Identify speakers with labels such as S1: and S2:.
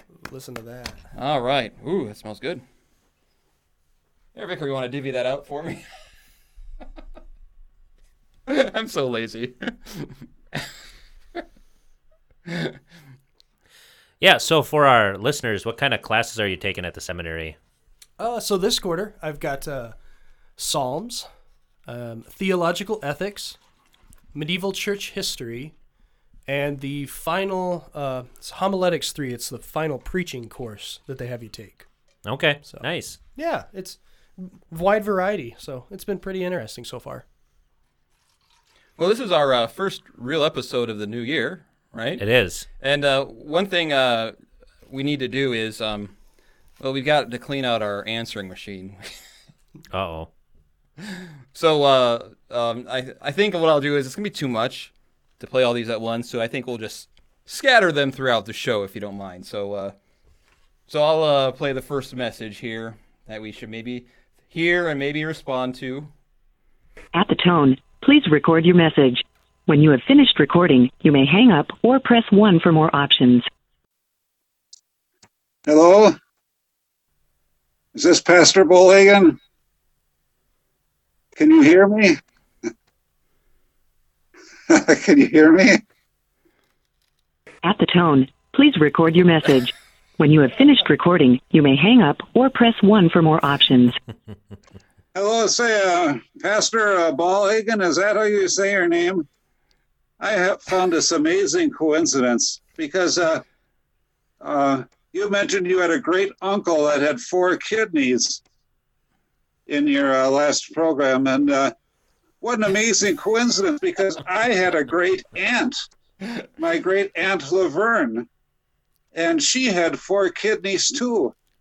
S1: Listen to that.
S2: All right. Ooh, that smells good. Here, Vicar, you want to divvy that out for me? I'm so lazy.
S3: Yeah. So for our listeners, what kind of classes are you taking at the seminary?
S1: Uh, so this quarter, I've got uh, Psalms, um, Theological Ethics, Medieval Church History, and the final uh, it's Homiletics 3. It's the final preaching course that they have you take.
S3: Okay.
S1: So-
S3: Nice.
S1: Yeah, it's wide variety, so it's been pretty interesting so far.
S2: Well, this is our uh, first real episode of the new year, right?
S3: It is.
S2: And uh, one thing uh, we need to do is, um, well, we've got to clean out our answering machine.
S3: Uh oh.
S2: so uh, um, I, I think what I'll do is it's gonna be too much to play all these at once. So I think we'll just scatter them throughout the show if you don't mind. So uh, so I'll uh, play the first message here that we should maybe hear and maybe respond to.
S4: At the tone, please record your message. When you have finished recording, you may hang up or press 1 for more options.
S5: Hello? Is this Pastor Bowhagen? Can you hear me? Can you hear me?
S4: At the tone, please record your message. When you have finished recording, you may hang up or press 1 for more options.
S5: Hello, say, uh, Pastor uh, Ballhagen, is that how you say your name? I have found this amazing coincidence because uh, uh, you mentioned you had a great uncle that had four kidneys in your uh, last program, and uh, what an amazing coincidence because I had a great aunt, my great aunt Laverne, and she had four kidneys too.